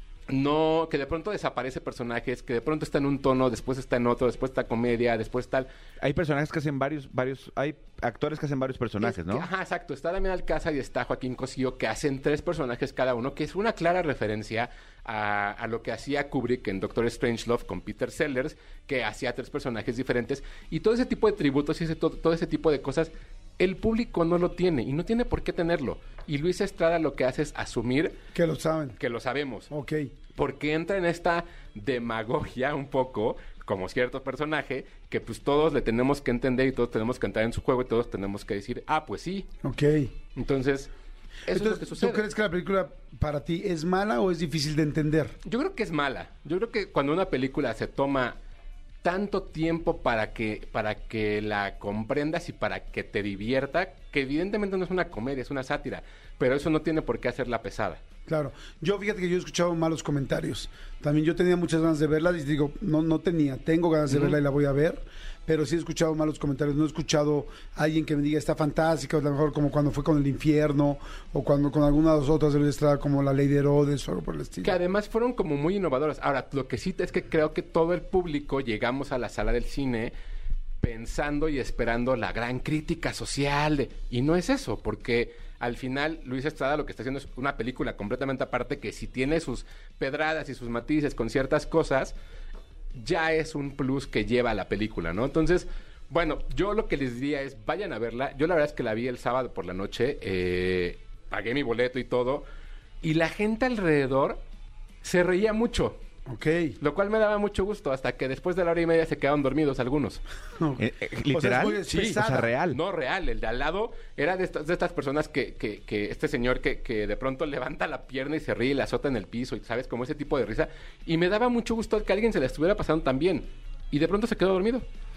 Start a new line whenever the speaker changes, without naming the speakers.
no, que de pronto desaparece personajes, que de pronto está en un tono, después está en otro, después está comedia, después tal.
Hay personajes que hacen varios, varios, hay actores que hacen varios personajes,
Es que-
¿no?
ajá, exacto. Está Damián Alcázar y está Joaquín Cosío, que hacen tres personajes cada uno, que es una clara referencia a, a lo que hacía Kubrick en Doctor Strangelove con Peter Sellers, que hacía tres personajes diferentes. Y todo ese tipo de tributos y ese to- todo ese tipo de cosas, el público no lo tiene y no tiene por qué tenerlo. Y Luis Estrada lo que hace es asumir
Que lo saben.
que lo sabemos
Ok.
porque entra en esta demagogia un poco, como cierto personaje, que pues todos le tenemos que entender y todos tenemos que entrar en su juego y todos tenemos que decir, ah, pues sí.
Ok.
Entonces, eso es lo que
Entonces,
sucede.
¿tú crees que la película para ti es mala o es difícil de entender?
Yo creo que es mala. Yo creo que cuando una película se toma tanto tiempo para que, para que la comprendas y para que te divierta, que evidentemente no es una comedia, es una sátira, pero eso no tiene por qué hacerla pesada.
Claro. Yo fíjate que yo he escuchado malos comentarios. También yo tenía muchas ganas de verla y digo, no, no tenía, tengo ganas de verla y la voy a ver, pero sí he escuchado malos comentarios. No he escuchado a alguien que me diga está fantástica, o a lo mejor como cuando fue con el infierno, o cuando con algunas otras de la estrada como la ley de Herodes o algo por el estilo.
Que además fueron como muy innovadoras. Ahora, lo que sí es que creo que todo el público llegamos a la sala del cine pensando y esperando la gran crítica social. de- y no es eso, porque al final Luis Estrada lo que está haciendo es una película completamente aparte que si tiene sus pedradas y sus matices con ciertas cosas, ya es un plus que lleva a la película, ¿no? Entonces, bueno, yo lo que les diría es, vayan a verla. Yo la verdad es que la vi el sábado por la noche, eh, pagué mi boleto y todo, y la gente alrededor se reía mucho,
Ok.
lo cual me daba mucho gusto, hasta que después de la hora y media se quedaron dormidos algunos.
Eh,
O
eh,
sea, es
¿Literal?
muy
sí, o sea,
pesada.
real.
No, real. El de al lado era de estas, de estas personas que, que- que este señor que, que de pronto levanta la pierna y se ríe y la azota en el piso, y sabes, como ese tipo de risa. Y me daba mucho gusto que alguien se la estuviera pasando tan bien. Y de pronto se quedó dormido.